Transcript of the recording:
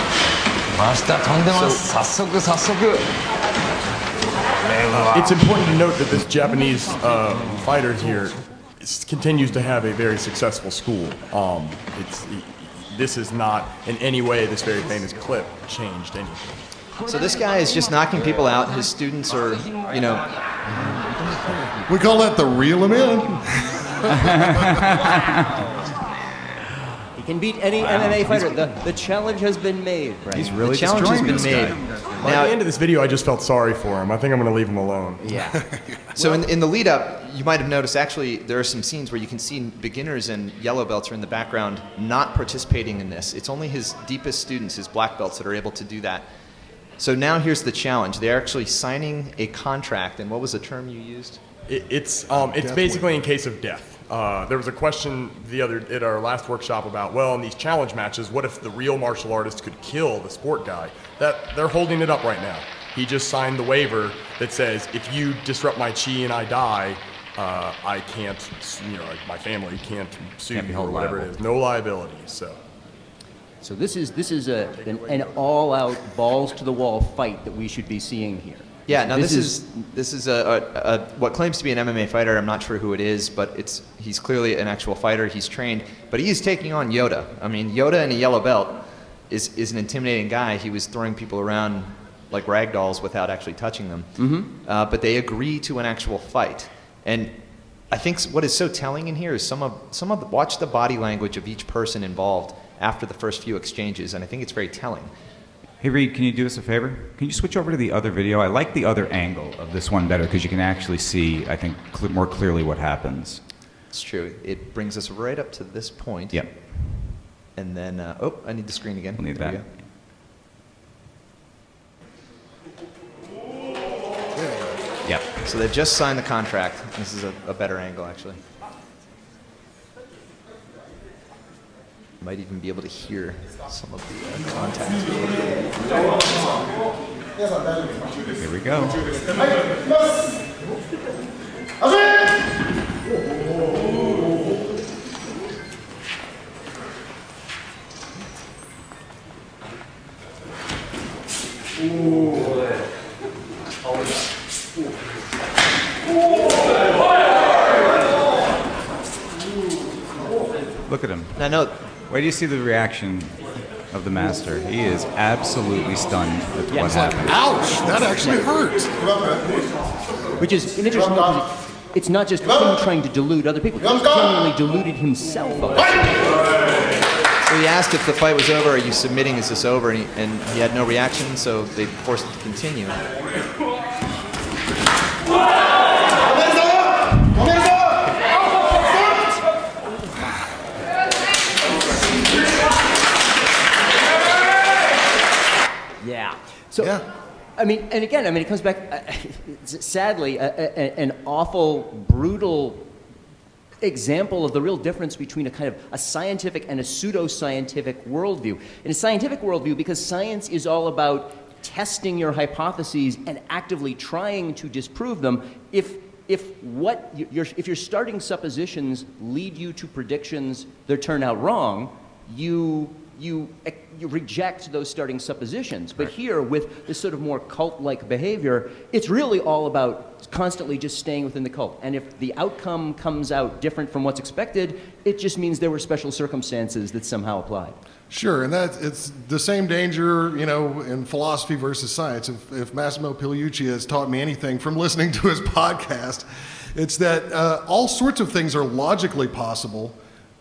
早速早速 it's important to note that this Japanese uh, fighter here continues to have a very successful school. Um, it's, this is not in any way this very famous clip changed anything. So this guy is just knocking people out. His students are, you know, We call that the reel 'em in. He can beat any MMA fighter. The, the challenge has been made, right? He's really the challenge has destroying been this made. guy. By Now, the end of this video, I just felt sorry for him. I think I'm going to leave him alone. Yeah. so in, in the lead up, you might have noticed actually there are some scenes where you can see beginners and yellow belts are in the background not participating in this. It's only his deepest students, his black belts, that are able to do that. So now here's the challenge. They're actually signing a contract, and what was the term you used? It, it's um, it's Death basically in case of death. Uh, there was a question the other at our last workshop about well, in these challenge matches, what if the real martial artist could kill the sport guy? That they're holding it up right now. He just signed the waiver that says if you disrupt my chi and I die, uh, I can't, you know, like my family can't sue Can't you or whatever it liable. is. No liability. So. So this is this is a, an, an all-out balls to the wall fight that we should be seeing here. Yeah, now this, is, this is a, a, a what claims to be an MMA fighter. I'm not sure who it is, but it's he's clearly an actual fighter. He's trained, but he is taking on Yoda. I mean, Yoda in a yellow belt is is an intimidating guy. He was throwing people around like rag dolls without actually touching them. Mm-hmm. Uh, but they agree to an actual fight, and I think what is so telling in here is some of some of the, watch the body language of each person involved after the first few exchanges, and I think it's very telling. Hey Reed, can you do us a favor? Can you switch over to the other video? I like the other angle of this one better because you can actually see, I think, cl- more clearly what happens. It's true. It brings us right up to this point. Yep. And then, uh, oh, I need the screen again. We'll need There we that. Yep. So they've just signed the contract. This is a, a better angle, actually. Might even be able to hear some of the uh, contact. Here we go. Look at him. Now, no, Wait do you see the reaction of the master? He is absolutely stunned at what It's like, ouch, that actually hurt. Which is an interesting because it's not just him trying to delude other people. He's genuinely deluded himself. So he asked if the fight was over, are you submitting, is this over? And he, and he had no reaction, so they forced it to continue. Yeah. So, I mean, and again, I mean, it comes back, uh, sadly, a, a, an awful, brutal example of the real difference between a kind of a scientific and a pseudo-scientific worldview. In a scientific worldview, because science is all about testing your hypotheses and actively trying to disprove them, if if what you're, if your starting suppositions lead you to predictions that turn out wrong, you you, you reject those starting suppositions. But here, with this sort of more cult-like behavior, it's really all about constantly just staying within the cult. And if the outcome comes out different from what's expected, it just means there were special circumstances that somehow applied. Sure, and that it's the same danger, you know, in philosophy versus science. If, if Massimo Pigliucci has taught me anything from listening to his podcast, it's that uh, all sorts of things are logically possible.